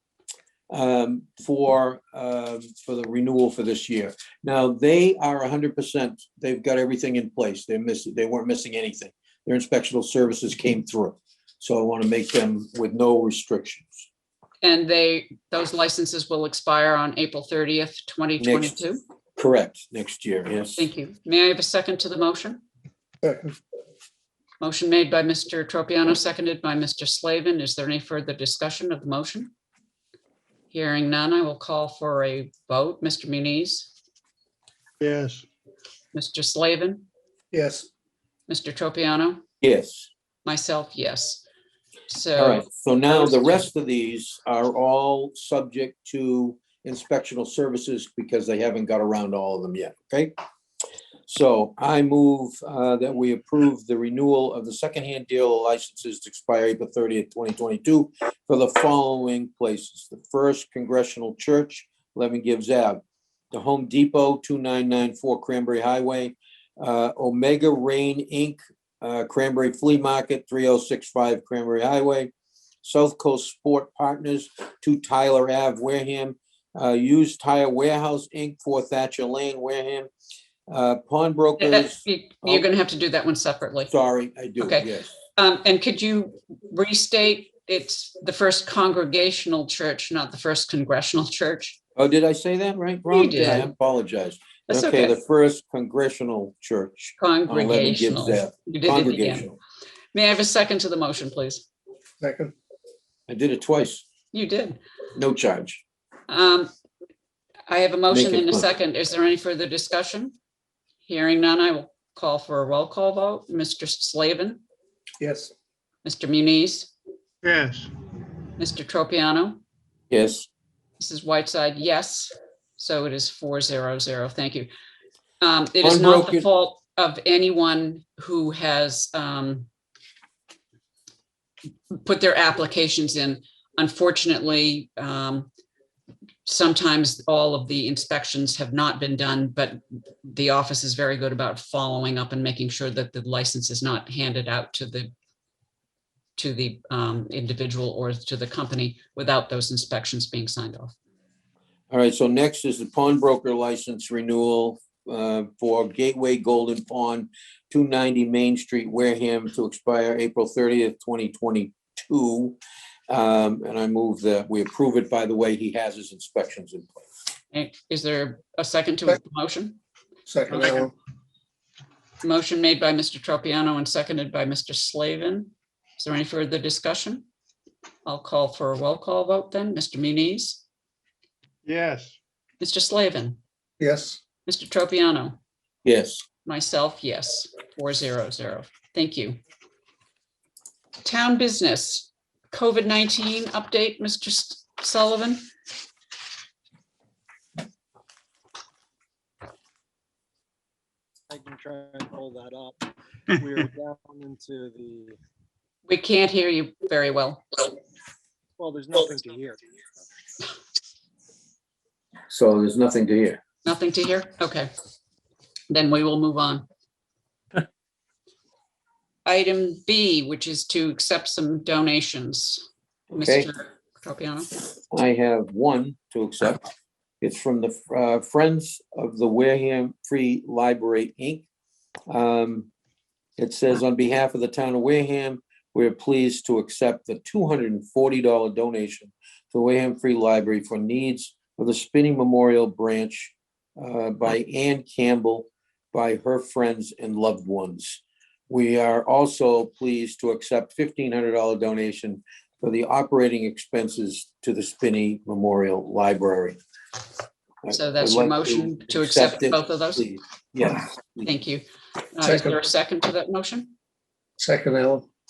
Um, for, uh, for the renewal for this year. Now, they are hundred percent, they've got everything in place. They're missing, they weren't missing anything. Their inspectional services came through. So I want to make them with no restrictions. And they, those licenses will expire on April 30th, 2022. Correct, next year, yes. Thank you. May I have a second to the motion? Motion made by Mr. Tropiano, seconded by Mr. Slavin. Is there any further discussion of the motion? Hearing none, I will call for a vote. Mr. Muniz, Yes. Mr. Slavin, Yes. Mr. Tropiano, Yes. myself, yes. All right, So, so now the Those two. rest of these are all subject to inspectional services because they haven't got around to all of them yet, okay? So I move uh, that we approve the renewal of the secondhand dealer licenses to expire April thirtieth, twenty twenty-two for the following places. The First Congressional Church, eleven Gibbs Ave. The Home Depot, two nine nine four Cranberry Highway. uh, Omega Rain Inc., uh, Cranberry Flea Market, 3065 Cranberry Highway, South Coast Sport Partners, 2 Tyler Ave, Wareham, uh, Used Tire Warehouse, Inc., 4 Thatcher Lane, Wareham, uh, Pawnbrokers, you- you're going to have to do that one separately. sorry, I do, Okay. yes. Um, and could you restate, it's the first congregational church, not the first congressional church? Oh, did I say that right? Wrong? I did. apologize. That's Okay, okay. the First Congressional Church. on 11 Gibbs Congregational. Ave. You did it again. Congregational. May I have a second to the motion, please? Second. I did it twice, You did. no charge. Um, I have a motion it and a quick. second. Is there any further discussion? Hearing none, I will call for a roll call vote. Mr. Slavin, Yes. Mr. Muniz, Yes. Mr. Tropiano, Yes, Mrs. Whiteside, yes. So it is four zero zero. Thank you. Um, it is not the Unbroken- fault of anyone who has um put their applications in. Unfortunately, um sometimes all of the inspections have not been done, but the office is very good about following up and making sure that the license is not handed out to the to the um individual or to the company without those inspections being signed off. All right, so next is the pawnbroker license renewal uh, for Gateway Golden Pawn, 290 Main Street, Wareham, to expire April 30th, 2022. Um, And I move that we approve it. By the way, he has his inspections in place. Eh, Is there a second to the motion? Second. that one. Motion made by Mr. Tropiano and seconded by Mr. Slavin. Is there any further discussion? I'll call for a roll call vote then. Mr. Muniz, Yes. Mr. Slavin, Yes. Mr. Tropiano, Yes, myself, yes, four zero zero. Thank you. Town business, COVID-19 update, Mr. S- Sullivan? I can try and pull that up. We're down into the, We can't hear you very well. well, there's nothing to hear. so there's nothing to hear. Nothing to hear? Okay. Then we will move on. Item B, which is to accept some donations. Okay. Mr. Tropiano, I have one to accept. It's from the uh, Friends of the Wareham Free Library, Inc. Um, It says, on behalf of the town of Wareham, we are pleased to accept the $240 donation to Wareham Free Library for needs of the Spinning Memorial Branch uh, by Ann Campbell, by her friends and loved ones. We are also pleased to accept $1,500 donation for the operating expenses to the Spinney Memorial Library. I- So that's I'd your like motion to accept it, both of those? please. Yes, Thank you. Uh, Is there a second to that motion? Second, Ellen.